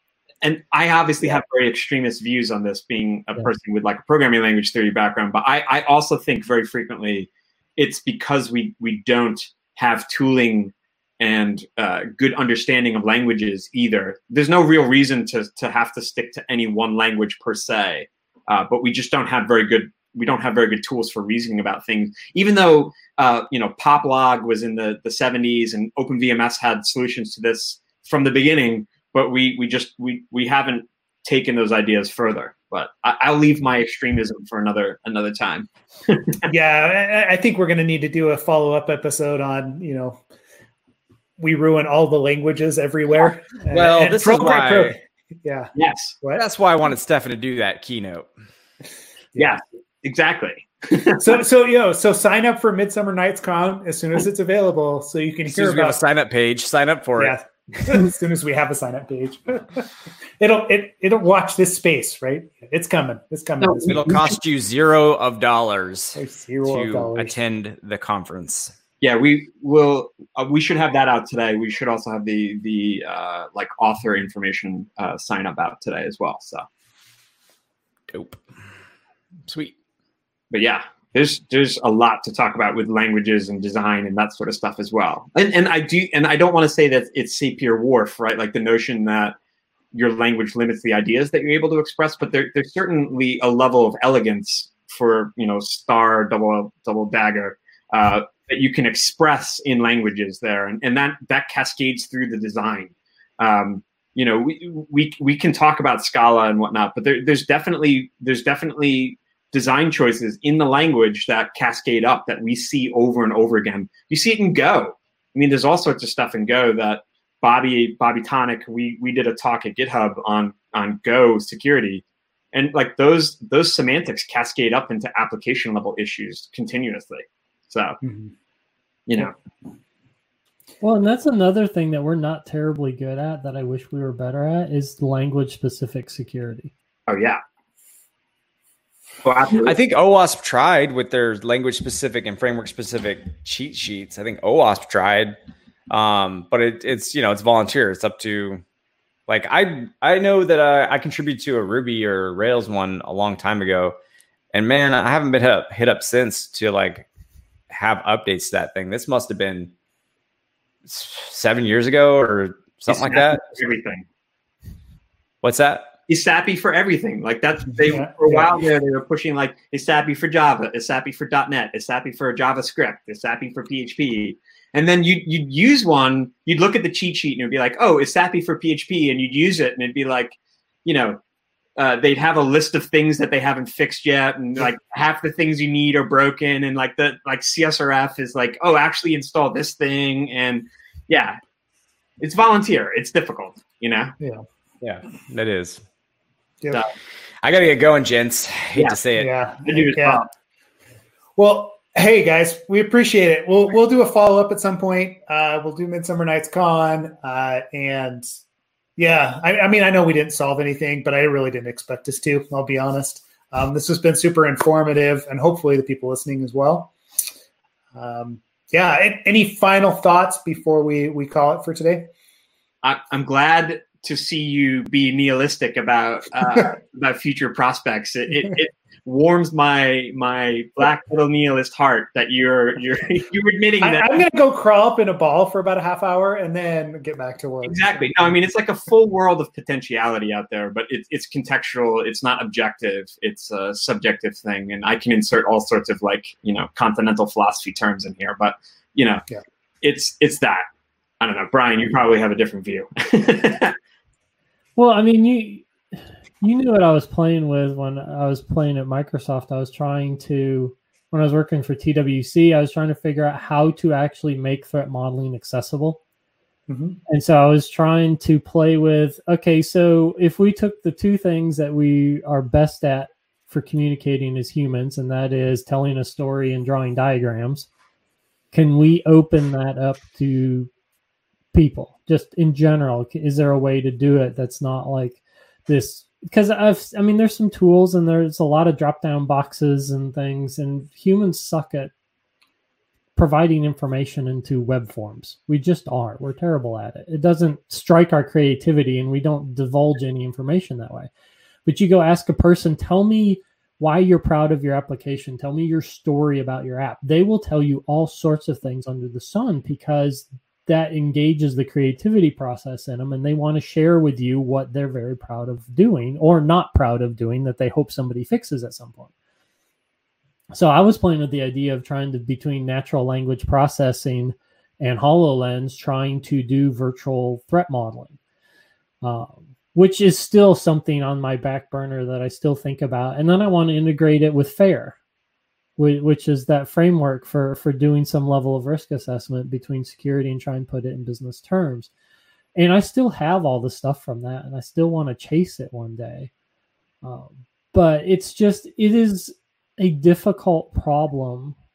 and I obviously have very extremist views on this, being a Yeah. person with like a programming language theory background. But I, I also think very frequently it's because we we don't have tooling and uh, good understanding of languages either. There's no real reason to to have to stick to any one language per se, uh, but we just don't have very good we don't have very good tools for reasoning about things. Even though uh, you know Poplog was in the the 70s and OpenVMS had solutions to this from the beginning but we we just we we haven't taken those ideas further. But I, I'll leave my extremism for another another time. Yeah, I, I think we're going to need to do a follow up episode on you know we ruin all the languages everywhere. Well, And this pro- is why- pro- yeah. Yes, What? That's why I wanted Stefan to do that keynote. yeah, exactly. So so yo so sign up for Midsummer Nights Con as soon as it's available so you can As soon hear as we have a about sign up page, sign up for it. as soon as we have a sign up page. it'll it it'll watch this space, right? It's coming. It's coming. No, It'll cost you zero of dollars Zero to dollars. attend the conference. Yeah, we will. Uh, we should have that out today. We should also have the the uh, like author information uh, sign up out today as well. So, Dope. Sweet. but yeah, there's there's a lot to talk about with languages and design and that sort of stuff as well. And and I do and I don't want to say that it's Sapir Whorf, right? Like the notion that your language limits the ideas that you're able to express, but there, there's certainly a level of elegance for you know star double double dagger uh, that you can express in languages there, and, and that that cascades through the design. Um, you know, we, we we can talk about Scala and whatnot, but there, there's definitely there's definitely design choices in the language that cascade up that we see over and over again. You see it in Go. I mean, there's all sorts of stuff in Go that Bobby Bobby Tonic we we did a talk at GitHub on on Go security, and like those those semantics cascade up into application level issues continuously. So Mhm. You know, Well, and that's another thing that we're not terribly good at that I wish we were better at is language specific security. oh yeah. Well. I think OWASP tried with their language specific and framework specific cheat sheets. I think OWASP tried, um, but it, it's you know it's volunteer. It's up to like I I know that uh, I contributed to a Ruby or Rails one a long time ago, and man, I haven't been hit up, hit up since to like have updates to that thing. This must have been seven years ago or something like that. Everything. What's that? that? ESAPI for everything. Like that's they Yeah, for a yeah. while there they were pushing like ESAPI for Java, ESAPI for .NET, ESAPI for JavaScript, ESAPI for PHP. And then you you'd use one, you'd look at the cheat sheet and it'd be like, oh, ESAPI for PHP, and you'd use it and it'd be like, you know, uh, they'd have a list of things that they haven't fixed yet, and like half the things you need are broken, and like the like CSRF is like, oh, actually install this thing, and yeah, it's volunteer, it's difficult, you know. Yeah, yeah, that is. Yep. So, I gotta get going, gents. Hate Yeah. to say it. Yeah. I yeah. well. Well, hey guys, we appreciate it. We'll we'll do a follow up at some point. Uh, we'll do Midsummer Nights Con, uh, and yeah, I, I mean, I know we didn't solve anything, but I really didn't expect us to. I'll be honest. Um, this has been super informative, and hopefully the people listening as well. Um, yeah. Any final thoughts before we we call it for today? I, I'm glad to see you be nihilistic about uh, about future prospects. It, it, it warms my my black little nihilist heart that you're you're you're admitting I, that I'm gonna go crawl up in a ball for about a half hour and then get back to work. exactly. No, I mean it's like a full world of potentiality out there, but it's it's contextual. It's not objective. It's a subjective thing, and I can insert all sorts of like you know continental philosophy terms in here, but you know, Yeah. it's it's that. I don't know, Brian. You probably have a different view. Well, I mean, you you knew what I was playing with when I was playing at Microsoft. I was trying to when I was working for TWC, I was trying to figure out how to actually make threat modeling accessible. Mhm. And so I was trying to play with okay, so if we took the two things that we are best at for communicating as humans, and that is telling a story and drawing diagrams, can we open that up to people just in general? Is there a way to do it that's not like this? Because I've, I mean, there's some tools and there's a lot of drop down boxes and things, and humans suck at providing information into web forms. We just are. We're terrible at it. It doesn't strike our creativity and we don't divulge any information that way. But you go ask a person, tell me why you're proud of your application. Tell me your story about your app. They will tell you all sorts of things under the sun because that engages the creativity process in them and they want to share with you what they're very proud of doing or not proud of doing that they hope somebody fixes at some point. So I was playing with the idea of trying to between natural language processing and HoloLens, trying to do virtual threat modeling, um, which is still something on my back burner that I still think about. And then I want to integrate it with FAIR, which is that framework for for doing some level of risk assessment between security and try and put it in business terms. And I still have all the stuff from that, and I still want to chase it one day. Um, but it's just it is a difficult problem